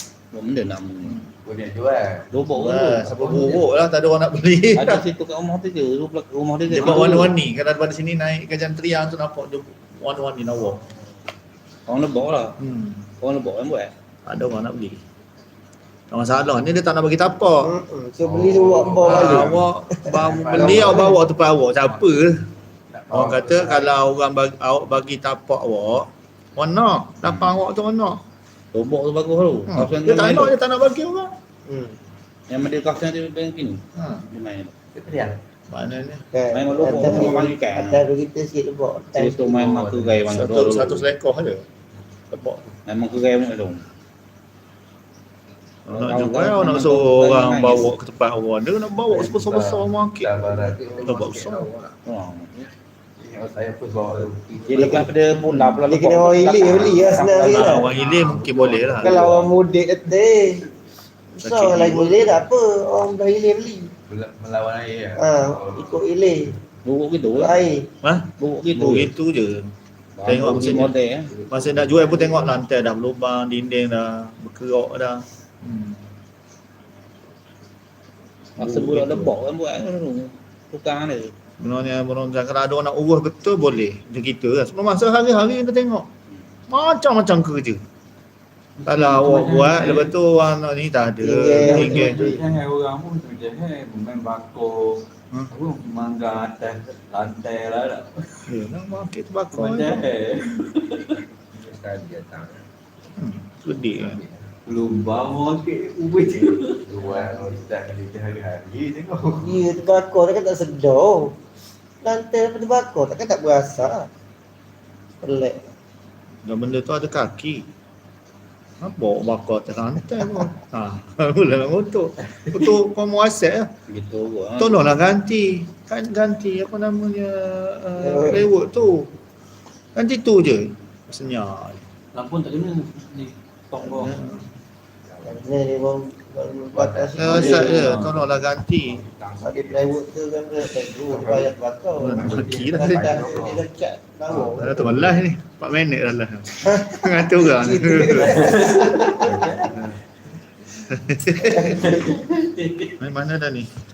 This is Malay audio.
Lubuk benda nama. Boleh jual. Lubuk Wah, tu. siapa buruk lah, tak ada orang nak beli. Ada situ kat rumah tu je, rumah rumah dia. Dia buat warna-warni. Kalau daripada sini naik ke Jalan Triang tu nampak dia warna-warni lawa. Orang lebok lah. Hmm. Orang lebok yang buat. Ada orang nak beli. Tak masalah. Ni dia tak nak bagi tapak. Hmm, So beli tu buat bawah Ah, balik. awak bawa beli awak bawa tempat awak siapa orang kata kalau orang bagi, awak bagi tapak awak awak nak tapak awak tu awak nak Lubuk tu bagus tu. hmm. Dia tak nak dia tak nak bagi orang Hmm. Yang ada kawasan dia bank kini. ha. Dia main. Ketriang. mana ni Kan. Main malu bawa ni, orang ikan. Atas tu kita sikit lebok. Saya tu main maka gaya bang. satu satu selekoh je tapak Main maka gaya bang tu. Kalau nak jual awak nak suruh orang bawa ke tempat orang dia nak bawa sebesar-besar market Sabaran. Tempat besar. Tengok saya pun bawa tu. Dia lepas pada pula pula Dia kena orang ilik beli lah senang ha, lah. orang hilir mungkin boleh lah Kalau orang mudik eh. Susah Sakit orang lain boleh tak apa. Orang dah ilik beli. Mel- Melawan air ya. Ha, ikut ilik. Buruk gitu lah. Air. ha? Buruk gitu. begitu je Tengok Buruk macam ni. model eh. Masa nak jual pun tengok lantai dah berlubang, dinding dah berkerok dah. Hmm. Masa budak lebok kan buat tu. Tukang dia. Sebenarnya berontak kalau ada orang nak urus betul boleh. Macam kita kan. Sebelum masa hari-hari kita tengok. Macam-macam kerja. Kalau awak buat, lepas tu orang nak ni tak ada. Tinggal. Tinggal. Tu jangan orang pun tu jangan main bakor. Hmm. Mangga atas lantai lah tak. Ya, nak market ni. jangan. Sekali datang. Hmm, Sedih kan. Belum bangun ke ubah je. Dua ustaz kali hari-hari tengok. Ya, terbakar takkan tak sedar. Lantai lepas terbakar takkan tak berasa. Pelik. Dan benda tu ada kaki. Bawa bakar atas lantai pun. Ha, mula nak motor. Betul kau mau aset lah. Gitu gua. Tolonglah ganti. Kan ganti apa namanya uh, plywood tu. Ganti tu je. Senyap. Lampu tak kena ni tong bawah. Ni dia orang batas. Ya, Ustaz ya, tolonglah ganti. Ada plywood tu kan dia tak tu bayar terbakar. Maki lah Dah dia. dah dia dah cat lawa. Dah tu live ni. 4 minit dah live. Ngata orang ni. Main mana dah ni?